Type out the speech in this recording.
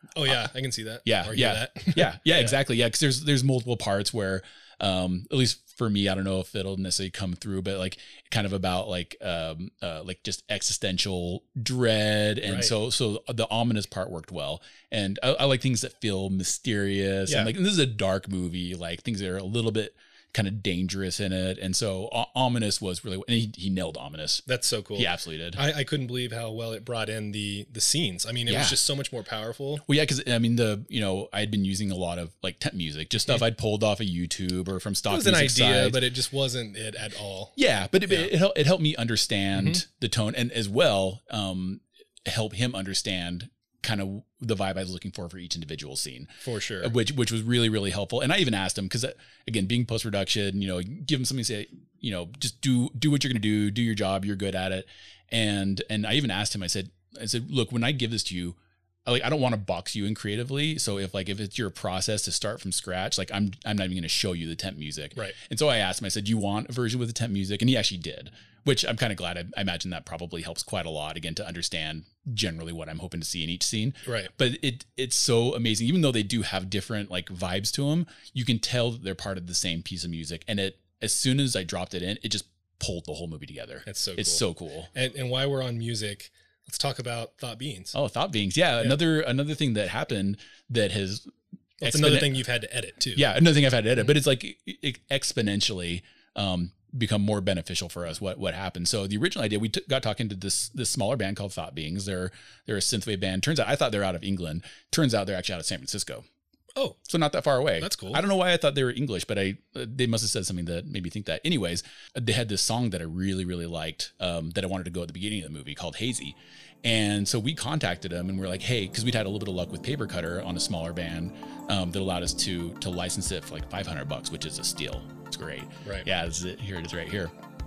Oh yeah, I can see that. yeah, Or hear yeah, that. Yeah, yeah, Yeah. exactly. Yeah, because there's there's multiple parts where um at least for me i don't know if it'll necessarily come through but like kind of about like um uh, like just existential dread and Right. so so the ominous part worked well and i, I like things that feel mysterious Yeah. and like and this is a dark movie like things that are a little bit kind of dangerous in it and so o- ominous was really and he, he nailed ominous That's so cool. he absolutely did I, I couldn't believe how well it brought in the the scenes. I mean, it was Yeah. just so much more powerful. Well, yeah, because I mean, the you know, I'd been using a lot of like temp music, just stuff I'd pulled off of YouTube or from stock It was an idea, music sites. but it just wasn't it at all. yeah, but it, Yeah. Mm-hmm. It, it, helped, it helped me understand the tone, and as well, um, help him understand kind of the vibe I was looking for for each individual scene, For sure. which which was really really helpful. And I even asked him because again, being post production, you know, give him something to say, you know, just do do what you're gonna do, do your job, you're good at it. And and I even asked him, I said, I said, look, when I give this to you, I like I don't want to box you in creatively. So if like if it's your process to start from scratch, like I'm I'm not even gonna show you the temp music. Right. And so I asked him, I said, Do you want a version with the temp music? And he actually did, which I'm kind of glad. I, I imagine that probably helps quite a lot again to understand generally what I'm hoping to see in each scene Right. but it it's so amazing even though they do have different like vibes to them you can tell that they're part of the same piece of music and it as soon as i dropped it in it just pulled the whole movie together That's so it's cool. so cool and, and why we're on music, let's talk about thought beans. oh thought beings yeah, Yeah. another another thing that happened that has That's another exponen- thing you've had to edit too. yeah another thing i've had to edit but it's like e- e- exponentially um become more beneficial for us what what happened so the original idea we t- got talking to this this smaller band called thought beings they're they're a synthwave band turns out i thought they're out of england turns out they're actually out of san francisco Oh, so not that far away. That's cool. I don't know why I thought they were English, but I uh, they must have said something that made me think that. Anyways, uh, they had this song that I really really liked um, that I wanted to go at the beginning of the movie called Hazy, and so we contacted them and we are like, hey, because we'd had a little bit of luck with Paper Cutter on a smaller band um, that allowed us to to license it for like 500 bucks, which is a steal. It's great. Right. Yeah. This is it. Here it is right here.